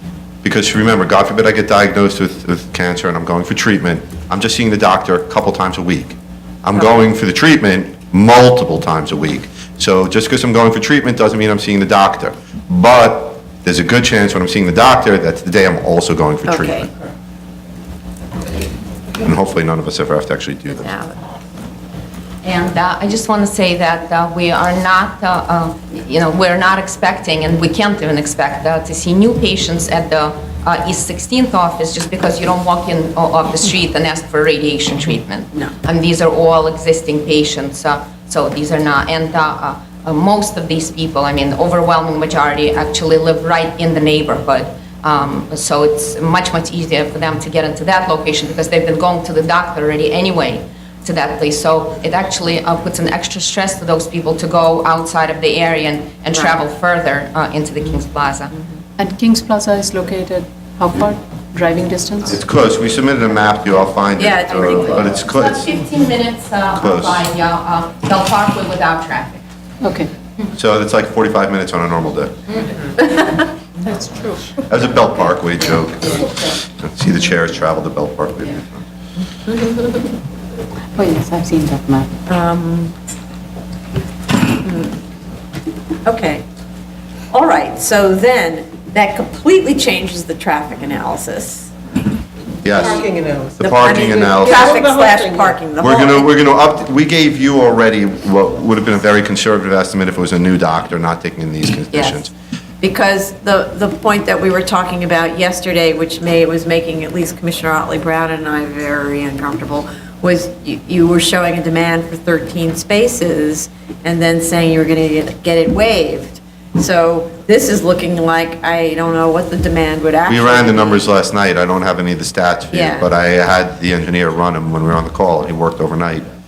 Because remember, God forbid I get diagnosed with, with cancer and I'm going for treatment, I'm just seeing the doctor a couple times a week. I'm going for the treatment multiple times a week. So just because I'm going for treatment doesn't mean I'm seeing the doctor. But there's a good chance when I'm seeing the doctor, that's the day I'm also going for Okay, treatment. And hopefully none of us ever have to actually do that. now, And uh, I just want to say that uh, we are not, uh, uh, you know, we're not expecting, and we can't even expect, uh, to see new patients at the uh, East 16th office just because you don't walk in o- off the street and ask for radiation treatment. No. And these are all existing patients, uh, so these are not, and uh, uh, uh, most of these people, I mean, the overwhelming majority actually live right in the neighborhood. Um, So it's much, much easier for them to get into that location because they've been going to the doctor already anyway to that place. So it actually uh, puts an extra stress to those people to go outside of the area and, and travel further uh, into the Kings Plaza. And Kings Plaza is located how far, driving distance? It's close, we submitted a map, you all find it. Yeah, it's pretty uh, But close. it's close. 15 minutes uh, Close. by uh, uh, Del Parkway without traffic. Okay. So it's like 45 minutes on a normal day. That's true. That was a Belt Parkway joke. See, the chairs travel to Belt Parkway. Oh, yes, I've seen that map. okay. All right, so then, that completely changes the traffic analysis. Yes, Parking analysis. the I mean, parking the analysis. Traffic The whole slash thing. parking, the whole. We're gonna, we're gonna up, we gave you already what would have been a very conservative estimate if it was a new doctor not taking in these Yes, conditions. because the, the point that we were talking about yesterday, which may, was making at least Commissioner Otley Brown and I very uncomfortable, was you, you were showing a demand for 13 spaces and then saying you were going to get it waived. So this is looking like, I don't know what the demand would actually. We ran the numbers last night, I don't have any of the stats for you, Yeah. but I had the engineer run them when we were on the call, and he worked overnight.